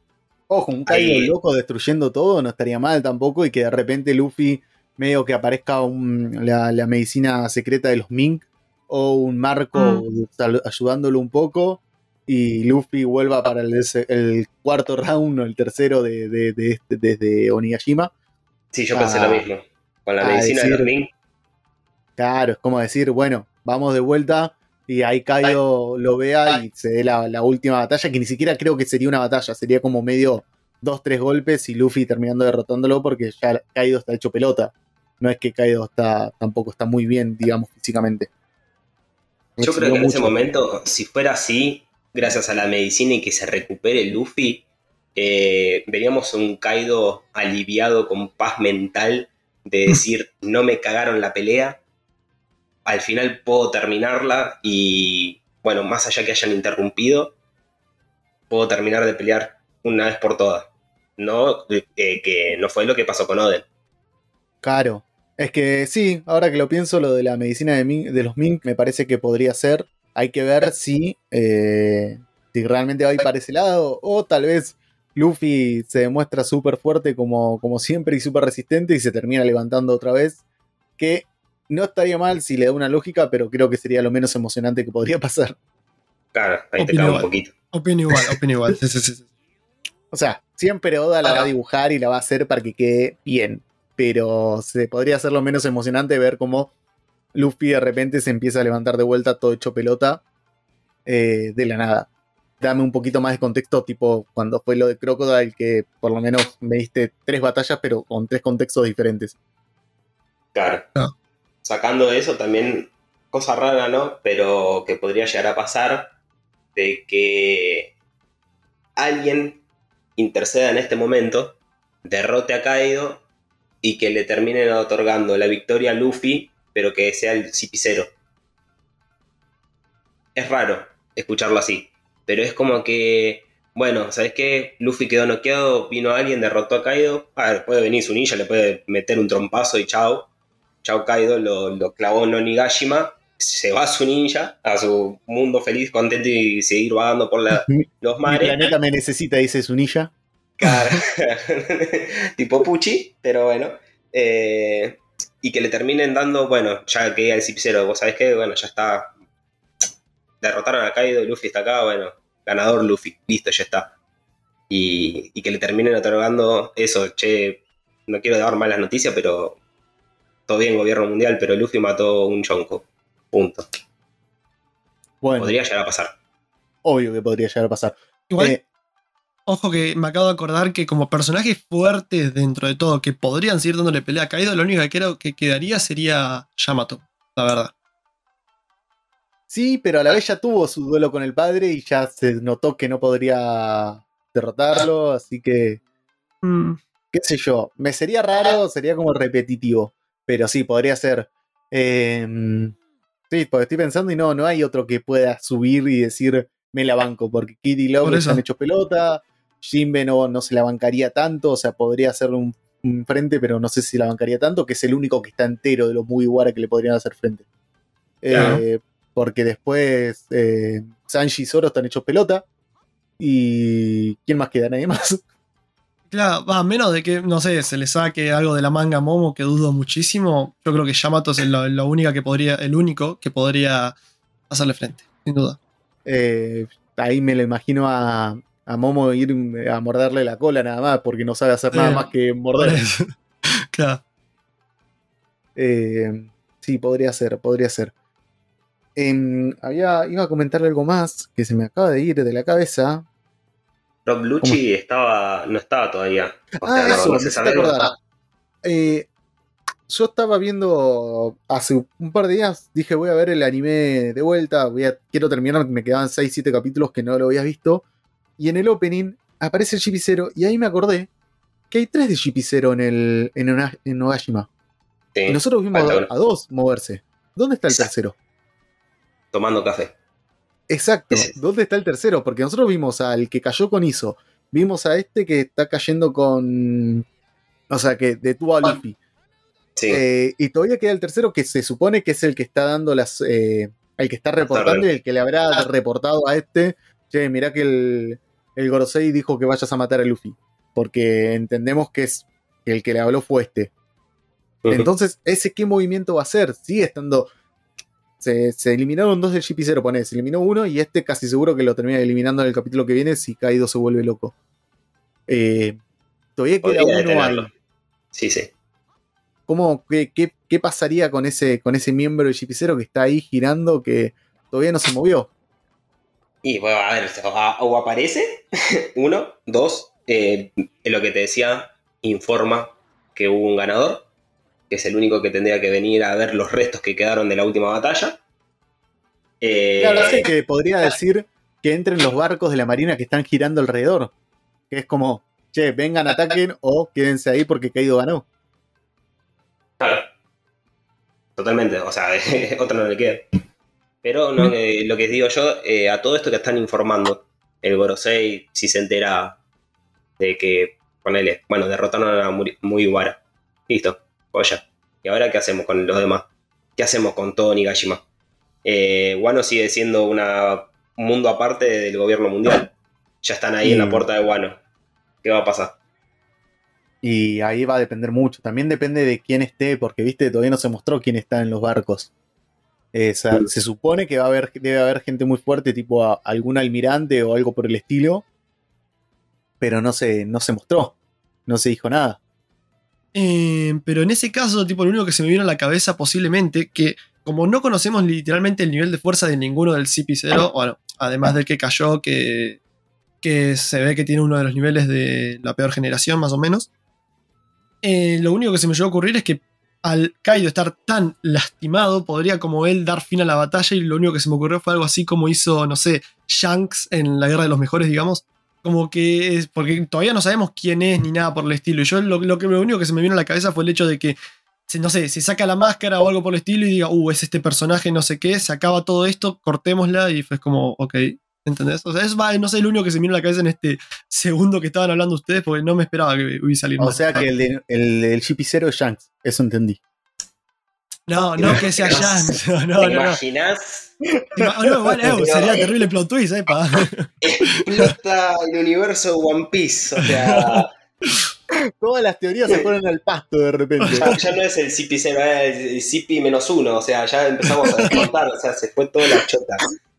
Ojo, un Kaido loco destruyendo todo no estaría mal tampoco y que de repente Luffy medio que aparezca la, la, medicina secreta de los Mink o un Marco mm. ayudándolo un poco y Luffy vuelva para el, cuarto round o el tercero de, de, este, desde Onigashima. Sí, yo pensé lo mismo. Con la medicina de los Claro, es como decir, bueno, vamos de vuelta y ahí Kaido lo vea y se dé la, última batalla, que ni siquiera creo que sería una batalla, sería como medio dos, tres golpes y Luffy terminando derrotándolo porque ya Kaido está hecho pelota. No es que Kaido está, tampoco está muy bien, digamos, físicamente. Yo creo que en ese momento, si fuera así, gracias a la medicina y que se recupere Luffy, eh, veríamos un Kaido aliviado con paz mental de decir, no me cagaron la pelea, al final puedo terminarla y, bueno, más allá que hayan interrumpido, puedo terminar de pelear una vez por todas. No, eh, que no fue lo que pasó con Oden. Claro, es que sí, ahora que lo pienso, lo de la medicina de, los Mink me parece que podría ser. Hay que ver si, eh, si realmente va a ir para ese lado o tal vez Luffy se demuestra súper fuerte como, como siempre y súper resistente y se termina levantando otra vez. Que no estaría mal si le da una lógica, pero creo que sería lo menos emocionante que podría pasar. Claro, ahí te cago un poquito. Opino igual, opino igual. O sea, siempre Oda la va a dibujar y la va a hacer para que quede bien pero se podría hacer lo menos emocionante ver cómo Luffy de repente se empieza a levantar de vuelta todo hecho pelota eh, de la nada. Dame un poquito más de contexto, tipo cuando fue lo de Crocodile, que por lo menos me diste tres batallas, pero con tres contextos diferentes. Claro. Ah. Sacando de eso también, cosa rara, ¿no? Pero que podría llegar a pasar de que alguien interceda en este momento, derrote a Kaido y que le terminen otorgando la victoria a Luffy, pero que sea el cipicero. Es raro escucharlo así, pero es como que bueno, ¿sabes qué? Luffy quedó noqueado, vino alguien, derrotó a Kaido. A ver, puede venir su ninja, le puede meter un trompazo y chao. Chao Kaido, lo, lo clavó en Onigashima. Se va a su ninja, a su mundo feliz, contento y seguir vagando por la- los Mi mares. planeta me necesita, dice Sunilla. Claro. tipo Pucci, pero bueno. Eh, y que le terminen dando, bueno, ya que el Cipicero, vos sabés que, bueno, ya está. Derrotaron a Kaido, Luffy está acá, bueno, ganador Luffy, listo, ya está. Y, y que le terminen otorgando eso, che, no quiero dar malas noticias, pero todo bien, gobierno mundial, pero Luffy mató un Yonko. Punto. Bueno, Podría llegar a pasar. obvio que podría llegar a pasar. Igual, Eh, ojo que me acabo de acordar que como personajes fuertes dentro de todo que podrían seguir dándole pelea a Kaido, lo único que creo que quedaría sería Yamato, la verdad. sí, pero a la vez ya tuvo su duelo con el padre y ya se notó que no podría derrotarlo, así que, Mm, qué sé yo, me sería raro, sería como repetitivo, pero sí, podría ser. Eh, sí, porque estoy pensando y no, no hay otro que pueda subir y decir me la banco, porque Kid y Por Love eso. están hechos pelota, Jinbe no, no se la bancaría tanto, o sea, podría hacer un, un frente, pero no sé si la bancaría tanto, que es el único que está entero de los Mugiwara que le podrían hacer frente. Eh, porque después eh, Sanji y Zoro están hechos pelota. ¿Y quién más queda? ¿Nadie más? Claro, va, a menos de que, no sé, se le saque algo de la manga Momo, que dudo muchísimo. Yo creo que Yamato es lo, lo única que podría, el único que podría hacerle frente, sin duda. Eh, ahí me lo imagino a, a Momo ir a morderle la cola nada más, porque no sabe hacer nada más que morder. claro. Eh, sí, podría ser, podría ser. Em, había, iba a comentarle algo más que se me acaba de ir de la cabeza. Rob Lucci estaba, no estaba todavía. O Ah, sea, no- eso, no me se hiciste sabe. acordar. Eh, yo estaba viendo hace un par de días, dije voy a ver el anime de vuelta, voy a, quiero terminar, me quedaban 6-7 capítulos que no lo habías visto. Y en el opening aparece el GP0 y ahí me acordé que hay tres de GP0 en, el, en, en Nogashima. Sí, Y nosotros vimos a dos moverse. ¿Dónde está el Exacto. tercero? tomando café. Exacto. ¿Dónde está el tercero? Porque nosotros vimos al que cayó con Iso. Vimos a este que está cayendo con. O sea, que detuvo a Luffy. Sí, Eh, y todavía queda el tercero que se supone que es el que está dando las. eh, el que está reportando y el que le habrá reportado a este. Che, mirá que el, el Gorosei dijo que vayas a matar a Luffy. Porque entendemos que es que el que le habló fue este. Entonces, ¿ese qué movimiento va a hacer? Sigue estando. Se, se eliminaron dos del GP0, pone, se eliminó uno y este casi seguro que lo termina eliminando en el capítulo que viene si Kaido se vuelve loco. Eh, todavía queda Podría uno ahí. Sí, sí. ¿Cómo, qué, qué- qué pasaría con ese, con ese miembro del GP0 que está ahí girando que todavía no se movió? Y bueno, a ver, o, o aparece, uno, dos, eh, lo que te decía, informa que hubo un ganador, que es el único que tendría que venir a ver los restos que quedaron de la última batalla. Eh, Claro, sí que podría decir que entren los barcos de la marina que están girando alrededor. Que es como, che, vengan, ataquen o quédense ahí porque Kaido ganó. Claro. Totalmente, o sea, otro no le queda. Pero no, eh, lo que digo yo, eh, a todo esto que están informando, el Gorosei, si se entera de que, ponele, bueno, derrotaron a Muri- Mugiwara. Listo, ya. ¿Y ahora qué hacemos con los demás? ¿Qué hacemos con todo Nigashima? Eh, Wano sigue siendo una, un mundo aparte del gobierno mundial. Ya están ahí en la puerta de Wano. ¿Qué va a pasar? Y ahí va a depender mucho. También depende de quién esté, porque viste, todavía no se mostró quién está en los barcos. Se supone que va a haber, debe haber gente muy fuerte, tipo a- algún almirante o algo por el estilo. Pero no se, no se mostró. No se dijo nada. Eh, pero en ese caso, tipo, lo único que se me vino a la cabeza posiblemente, que como no conocemos literalmente el nivel de fuerza de ninguno del CP0, bueno, además del que cayó, que, que se ve que tiene uno de los niveles de la peor generación, más o menos, eh, lo único que se me llegó a ocurrir es que al Kaido estar tan lastimado, podría como él dar fin a la batalla y lo único que se me ocurrió fue algo así como hizo, no sé, Shanks en la Guerra de los Mejores, digamos, como que es, porque todavía no sabemos quién es ni nada por el estilo. Y yo lo, que lo único que se me vino a la cabeza fue el hecho de que, no sé, se saca la máscara o algo por el estilo y diga, uh, es este personaje, no sé qué, se acaba todo esto, cortémosla y fue como, ok, ¿Entendés? O sea, es va, no sé el único que se miró la cabeza en este segundo que estaban hablando ustedes porque no me esperaba que hubiese salido. O sea que el, de, el, el GP0 es Shanks, eso entendí. No, no que sea Shanks. No, no, ¿Te no. imaginás? No, no, igual, eh, sería terrible plot twist, eh, pa. Explota el universo de One Piece. O sea, Todas las teorías se fueron al pasto de repente. ya, ya no es el CP0, es el CP menos uno. O sea, ya empezamos a descontar. O sea, se fue toda la chota.